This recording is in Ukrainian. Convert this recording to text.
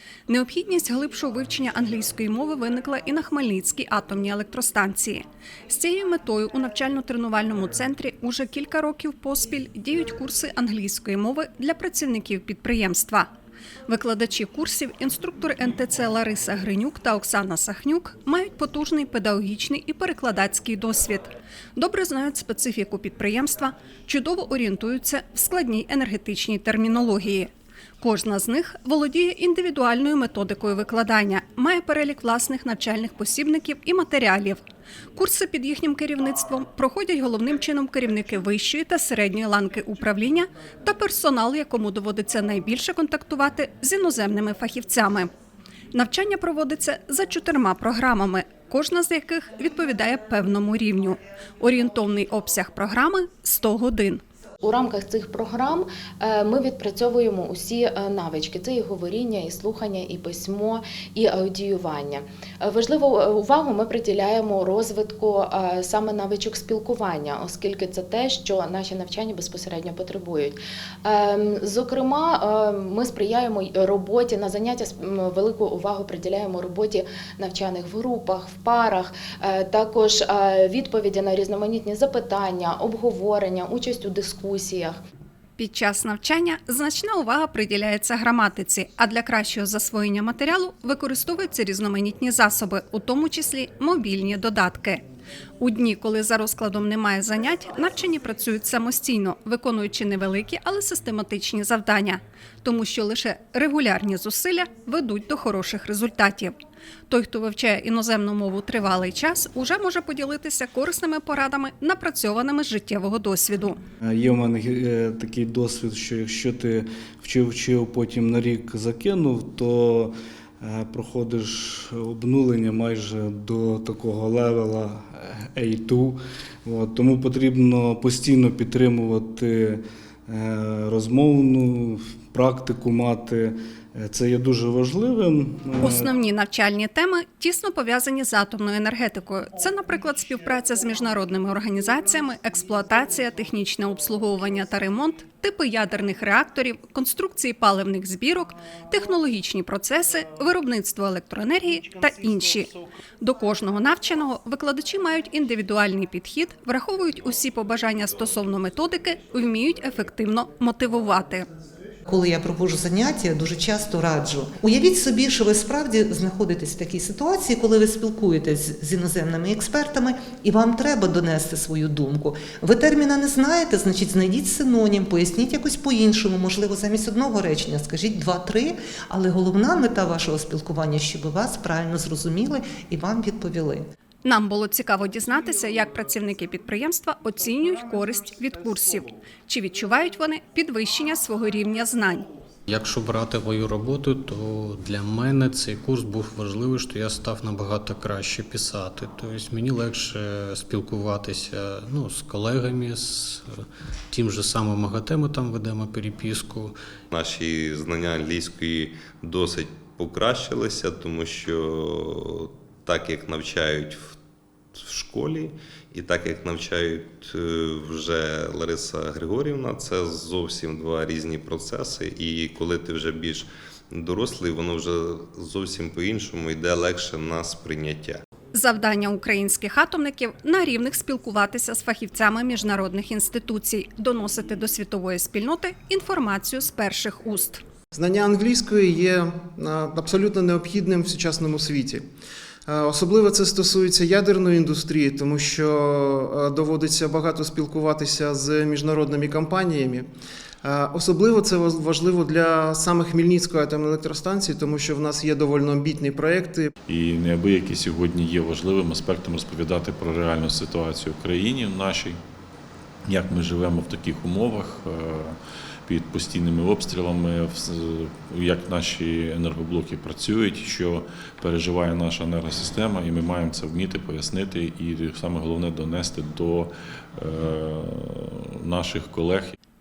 Необхідність глибшого вивчення англійської мови виникла і на Хмельницькій атомній електростанції. З цією метою у навчально-тренувальному центрі уже кілька років поспіль діють курси англійської мови для працівників підприємства. Викладачі курсів, інструктори НТЦ Лариса Гринюк та Оксана Сахнюк мають потужний педагогічний і перекладацький досвід. Добре знають специфіку підприємства, чудово орієнтуються в складній енергетичній термінології. Кожна з них володіє індивідуальною методикою викладання, має перелік власних навчальних посібників і матеріалів. Курси під їхнім керівництвом проходять головним чином керівники вищої та середньої ланки управління та персонал, якому доводиться найбільше контактувати з іноземними фахівцями. Навчання проводиться за чотирма програмами, кожна з яких відповідає певному рівню. Орієнтовний обсяг програми 100 годин. У рамках цих програм е, ми відпрацьовуємо усі е, навички: це і говоріння, і слухання, і письмо, і аудіювання. Е, Важливу увагу ми приділяємо розвитку саме навичок спілкування, оскільки це те, що наші навчання безпосередньо потребують. Зокрема, ми сприяємо роботі на заняття велику увагу приділяємо роботі навчаних в групах, в парах, також відповіді на різноманітні запитання, обговорення, участь у дискусіях. Під час навчання значна увага приділяється граматиці, а для кращого засвоєння матеріалу використовуються різноманітні засоби, у тому числі мобільні додатки. У дні, коли за розкладом немає занять, навчені працюють самостійно, виконуючи невеликі, але систематичні завдання, тому що лише регулярні зусилля ведуть до хороших результатів. Той, хто вивчає іноземну мову тривалий час, уже може поділитися корисними порадами, напрацьованими з життєвого досвіду. Е, Є в мене е, такий досвід, що якщо ти вчив, вчив, потім на рік закинув, то проходиш обнулення майже до такого левела е, A2. От, тому потрібно постійно підтримувати е, розмовну практику мати. Е, Це є дуже важливим. Е, Основні навчальні теми тісно пов'язані з атомною енергетикою. Це, наприклад, співпраця з міжнародними організаціями, експлуатація, технічне обслуговування та ремонт, типи ядерних реакторів, конструкції паливних збірок, технологічні процеси, виробництво електроенергії та інші. До кожного навченого викладачі мають індивідуальний підхід, враховують усі побажання стосовно методики, вміють ефективно мотивувати. Коли я проводжу заняття, дуже часто раджу. Уявіть собі, що ви справді знаходитесь в такій ситуації, коли ви спілкуєтесь з іноземними експертами, і вам треба донести свою думку. Ви терміна не знаєте, значить знайдіть синонім, поясніть якось по-іншому, можливо, замість одного речення, скажіть два-три. Але головна мета вашого спілкування, щоб вас правильно зрозуміли і вам відповіли. Нам було цікаво дізнатися, як працівники підприємства оцінюють користь від курсів, чи відчувають вони підвищення свого рівня знань. Якщо брати мою роботу, то для мене цей курс був важливий, що я став набагато краще писати. Тобто мені легше спілкуватися ну, з колегами, з тим же самим МАГАТЕ ми там ведемо переписку. Наші знання англійської досить покращилися, тому що так як навчають в в школі, і так як навчають е, вже Лариса Григорівна, це зовсім два різні процеси. І коли ти вже більш дорослий, воно вже зовсім по-іншому йде легше на сприйняття. Завдання українських атомників на рівних спілкуватися з фахівцями міжнародних інституцій, доносити до світової спільноти інформацію з перших уст. Знання англійської є абсолютно необхідним в сучасному світі. Е, Особливо це стосується ядерної індустрії, тому що е, доводиться багато спілкуватися з міжнародними компаніями. Е, Особливо це важливо для саме Хмельницької атомної електростанції, тому що в нас є доволі амбітні проекти. І неабиякі сьогодні є важливим аспектом розповідати про реальну ситуацію в країні в нашій, як ми живемо в таких умовах під постійними обстрілами, як наші енергоблоки працюють, що переживає наша енергосистема, і ми маємо це вміти пояснити і саме головне донести до е, наших колег.